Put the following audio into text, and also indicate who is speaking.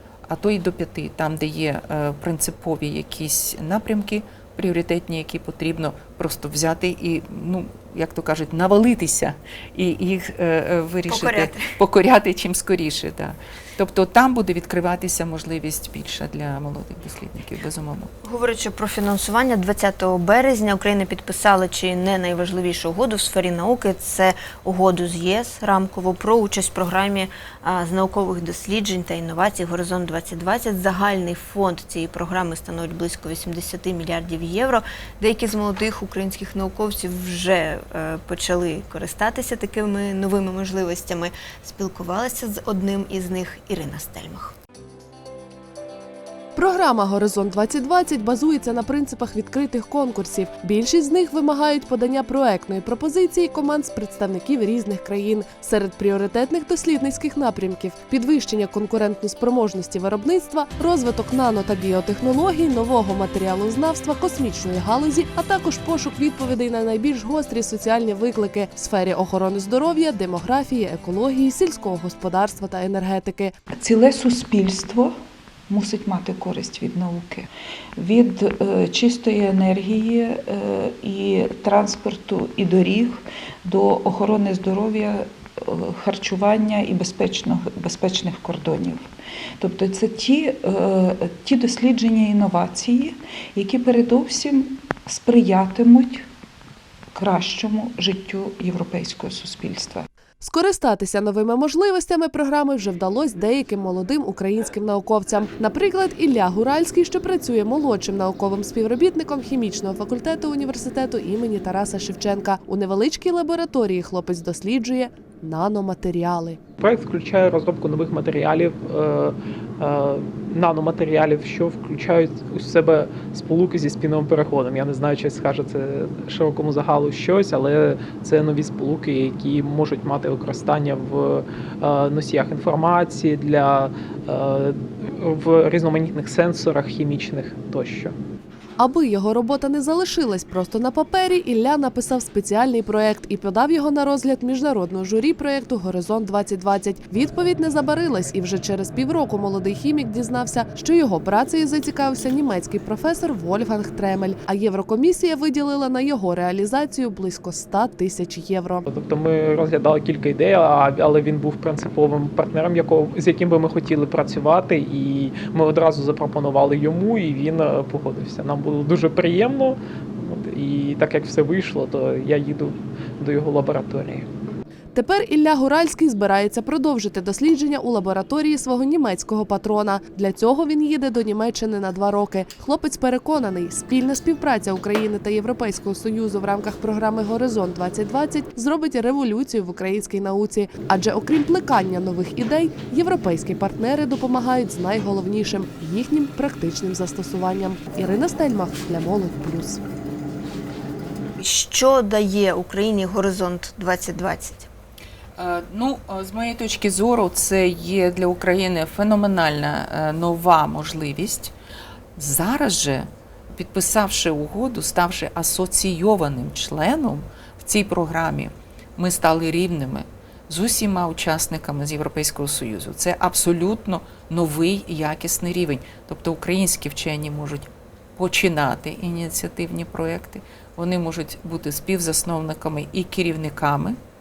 Speaker 1: а то й до п'яти, там, де є е, принципові якісь напрямки, пріоритетні, які потрібно просто взяти і, ну як то кажуть, навалитися і їх е, е, вирішити
Speaker 2: Покоряти.
Speaker 1: покоряти чим скоріше. Да. Тобто там буде відкриватися можливість більша для молодих дослідників, безумовно.
Speaker 2: Говорячи про фінансування, 20 березня Україна підписала чи не найважливішу угоду в сфері науки. Це угоду з ЄС рамково про участь в програмі з наукових досліджень та інновацій Горизонт 2020. Загальний фонд цієї програми становить близько 80 мільярдів євро. Деякі з молодих українських науковців вже е, почали користатися такими новими можливостями. Спілкувалася з одним із них Ірина Стельмах.
Speaker 3: Програма Горизонт 2020 базується на принципах відкритих конкурсів. Більшість з них вимагають подання проектної пропозиції команд з представників різних країн. Серед пріоритетних дослідницьких напрямків підвищення конкурентноспроможності виробництва, розвиток нано та біотехнологій, нового матеріалознавства, космічної галузі, а також пошук відповідей на найбільш гострі соціальні виклики в сфері охорони здоров'я, демографії, екології, сільського господарства та енергетики.
Speaker 4: Ціле суспільство мусить мати користь від науки, від е, чистої енергії е, і транспорту і доріг до охорони здоров'я, е, харчування і безпечного, безпечних кордонів. Тобто це ті, ті дослідження інновації, які передовсім сприятимуть кращому життю європейського суспільства.
Speaker 3: Скористатися новими можливостями програми вже вдалося деяким молодим українським науковцям. Наприклад, Ілля Гуральський, що працює молодшим науковим співробітником хімічного факультету університету імені Тараса Шевченка. У невеличкій лабораторії хлопець досліджує наноматеріали.
Speaker 5: Проект включає розробку нових матеріалів, наноматеріалів, що включають у себе сполуки зі спінним переходом. Я не знаю, чи скаже це широкому загалу щось, але це нові сполуки, які можуть мати використання в е, носіях інформації для е, в різноманітних сенсорах хімічних тощо.
Speaker 3: Аби його робота не залишилась просто на папері, Ілля написав спеціальний проект і подав його на розгляд міжнародного журі проекту Горизонт 2020 Відповідь не забарилась, і вже через півроку молодий хімік дізнався, що його працею зацікавився німецький професор Вольфганг Тремель. А Єврокомісія виділила на його реалізацію близько 100 тисяч євро.
Speaker 5: Тобто ми розглядали кілька ідей, але він був принциповим партнером, якого з яким би ми хотіли працювати, і ми одразу запропонували йому, і він е, погодився. Нам було дуже приємно. І так як все вийшло, то я їду до його лабораторії.
Speaker 3: Тепер Ілля Гуральський збирається продовжити дослідження у лабораторії свого німецького патрона. Для цього він їде до Німеччини на два роки. Хлопець переконаний, спільна співпраця України та Європейського союзу в рамках програми Горизонт 2020 зробить революцію в українській науці. Адже окрім плекання нових ідей, європейські партнери допомагають з найголовнішим їхнім практичним застосуванням. Ірина Стельмах для Молодь Плюс.
Speaker 2: Що дає Україні горизонт 2020?
Speaker 1: Е, Ну, е, з моєї точки зору, це є для України феноменальна е, нова можливість. Зараз же, підписавши угоду, ставши асоційованим членом в цій програмі, ми стали рівними з усіма учасниками з Європейського Союзу. Це абсолютно новий якісний рівень. Тобто українські вчені можуть починати ініціативні проекти, вони можуть бути співзасновниками і керівниками